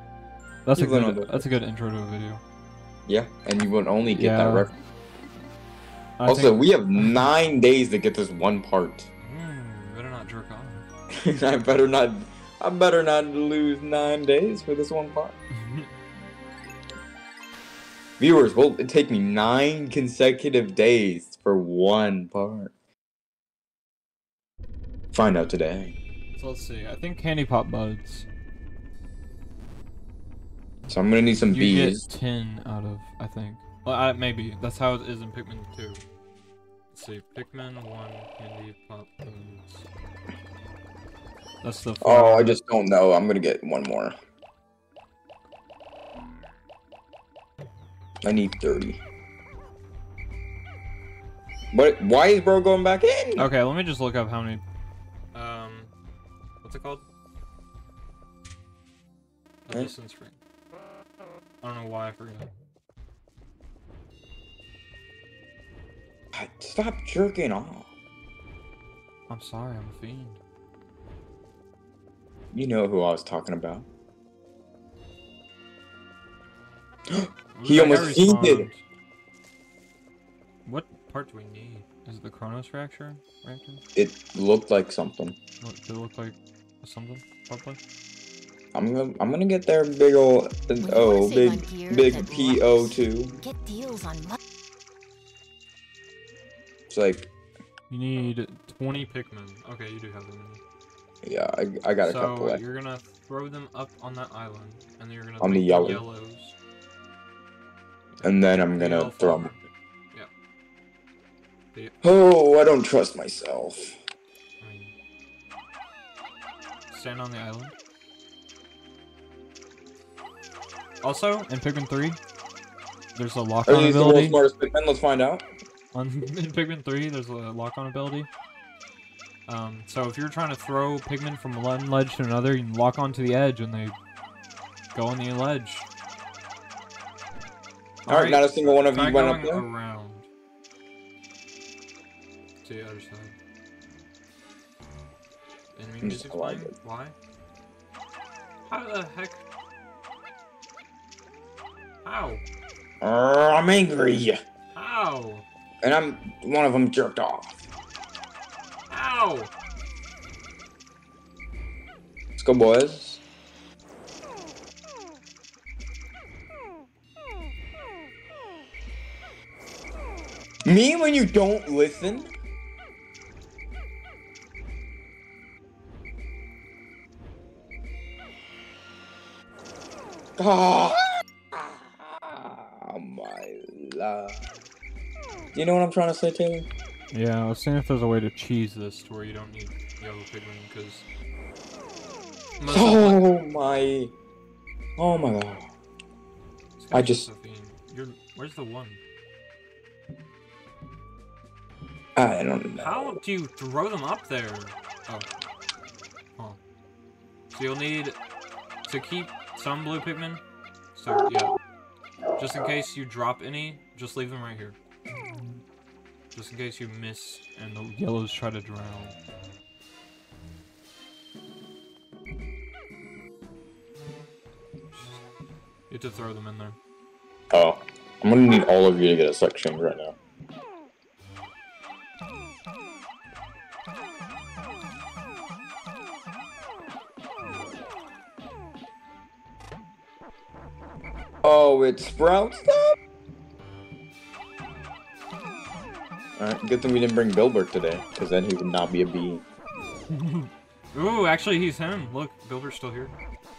That's a You learn all good. That's a good intro to a video. Yeah, and you would only get Yeah. that reference. I Also, think- we have nine days to get this one part. Hmm, better not jerk off. I better not. I better not lose nine days for this one part. Viewers, will it take me nine consecutive days for one part? Find out today. Let's see. I think candy pop buds. So I'm gonna need some You bees. get ten out of. I think. Well, I, maybe that's how it is in Pikmin two. Let's see. Pikmin one candy pop buds. That's the. Oh, I just don't know. I'm gonna get one more. I need 30. But why is bro going back in? Okay, let me just look up how many. What's it called? The distance ring. I don't know why I forgot. God, Stop jerking off. I'm sorry, I'm a fiend. You know who I was talking about. He almost respawned. What part do we need? Is it the Chronos Reactor? It looked like something. What, did it look like something? Probably. I'm gonna, I'm gonna get their big ol' When oh, big, gear big PO2. Get deals on It's like, You need 20 Pikmin. Okay, you do have them. yeah, I, I got a couple left. you're gonna throw them up on that island, and then you're gonna On the yellow. yellows. And then I'm gonna yellow throw them. Yeah. Oh, I don't trust myself. Stand on the island. Also, in Pikmin 3, there's a lock-on the world's ability. smartest Pikmin? Let's find out. On in Pikmin 3, there's a lock-on ability. Um, so if you're trying to throw Pikmin from one ledge to another, you can lock onto the edge and they go on the ledge. Alright, not a single one of you went up there? around. To the other side. Just mm, playing? Why? How the heck? How? Arr, I'm angry. How? And I'm one of them jerked off. How? Let's go, boys. Me when you don't listen? Ah, my love. Do You know what I'm trying to say, Taylor? Yeah, I was seeing if there's a way to cheese this to where you don't need yellow Pikmin, because... Oh my. Oh my god. I just- You're, where's the one? I don't know. How do you throw them up there? Oh. Huh. So you'll need to keep some blue Pikmin. So, yeah. Just in case you drop any, just leave them right here. Just in case you miss and the yellows try to drown. You have to throw them in there. Oh. I'm gonna need all of you to get a section right now. Oh, it sprouts up? Alright, good thing we didn't bring Bilbert today, because then he would not be a bee. Ooh, actually, he's him. Look, Bilbert's still here.